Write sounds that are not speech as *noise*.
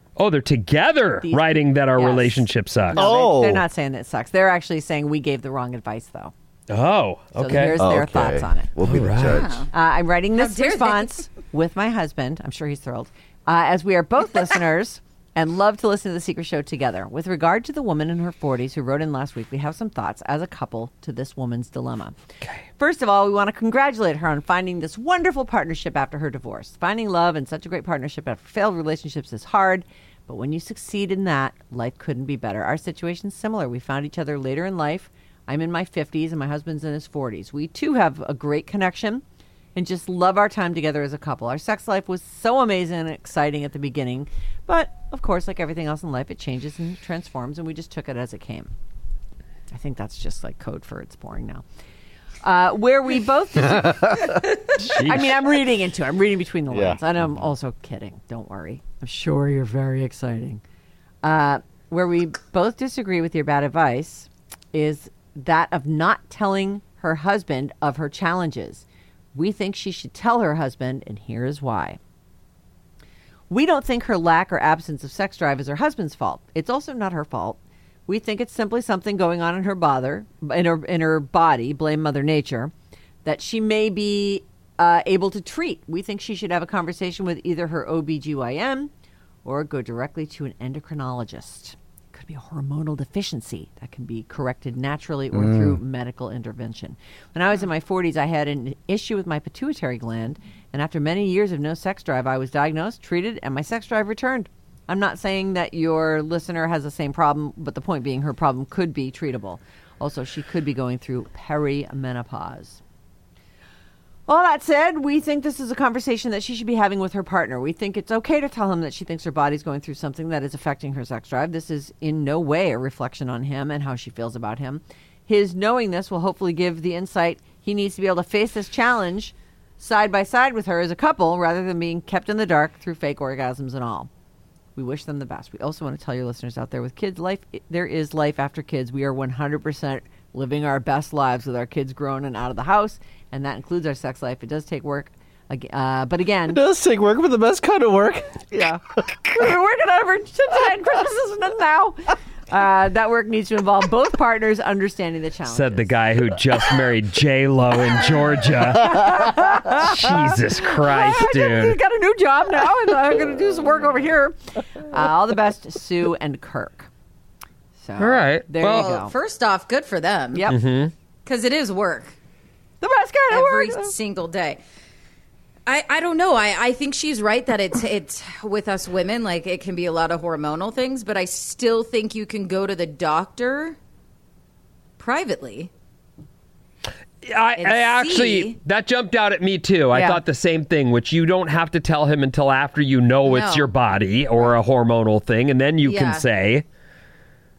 oh, they're together These- writing that our Yes. relationship sucks. No, they- Oh. they're not saying that sucks. They're actually saying we gave the wrong advice, though. Oh, So okay. here's their thoughts on it. We'll be the judge. Uh, I'm writing this dare they. *laughs* response with my husband. I'm sure he's thrilled. Uh, as we are both listeners and love to listen to The Secret Show together. With regard to the woman in her 40s who wrote in last week, we have some thoughts as a couple to this woman's dilemma. First of all, we want to congratulate her on finding this wonderful partnership after her divorce. Finding love and such a great partnership after failed relationships is hard. But when you succeed in that, life couldn't be better. Our situation's similar. We found each other later in life. I'm in my 50s and my husband's in his 40s. We too have a great connection and just love our time together as a couple. Our sex life was so amazing and exciting at the beginning, but of course, like everything else in life, it changes and transforms, and we just took it as it came. I think that's just like code for it's boring now. Uh, where we both I mean, I'm reading into it. I'm reading between the lines. And I'm also kidding. Don't worry. I'm sure you're very exciting. Uh, where we both disagree with your bad advice is that of not telling her husband of her challenges. We think she should tell her husband, and here is why. We don't think her lack or absence of sex drive is her husband's fault. It's also not her fault. We think it's simply something going on in her bother in her in her body. Blame Mother Nature that she may be uh, able to treat. We think she should have a conversation with either her OBGYN or go directly to an endocrinologist. Could be a hormonal deficiency that can be corrected naturally or through medical intervention. When I was in my 40s, I had an issue with my pituitary gland, and after many years of no sex drive, I was diagnosed, treated, and my sex drive returned. I'm not saying that your listener has the same problem, but the point being her problem could be treatable. Also, she could be going through perimenopause. All that said, we think this is a conversation that she should be having with her partner. We think it's okay to tell him that she thinks her body's going through something that is affecting her sex drive. This is in no way a reflection on him and how she feels about him. His knowing this will hopefully give the insight he needs to be able to face this challenge side by side with her as a couple rather than being kept in the dark through fake orgasms and all. We wish them the best. We also want to tell your listeners out there with kids, life there is life after kids. We are 100% living our best lives with our kids grown and out of the house, and that includes our sex life. It does take work, ag- uh, but again, It does take work, but the best kind of work. yeah. We've been working on it for 10 Christmases and now. Uh, that work needs to involve both partners understanding the challenge. Said the guy who just married J Lo in *laughs* Georgia. Jesus Christ, He's dude! Oh, got a new job now, and I'm going to do some work over here. Uh, all the best, Sue and Kirk. So, all right. There you Well, Mm-hmm. go. First off, good for them. yep. Because it is work The best kind of every work. single day. I, I don't know. I, I think she's right that it's it's with us women, like it can be a lot of hormonal things, but I still think you can go to the doctor privately. I, I and actually see- that jumped out at me too. I Yeah. thought the same thing, which you don't have to tell him until after you know No. it's your body or a hormonal thing, and then you Yeah. can say.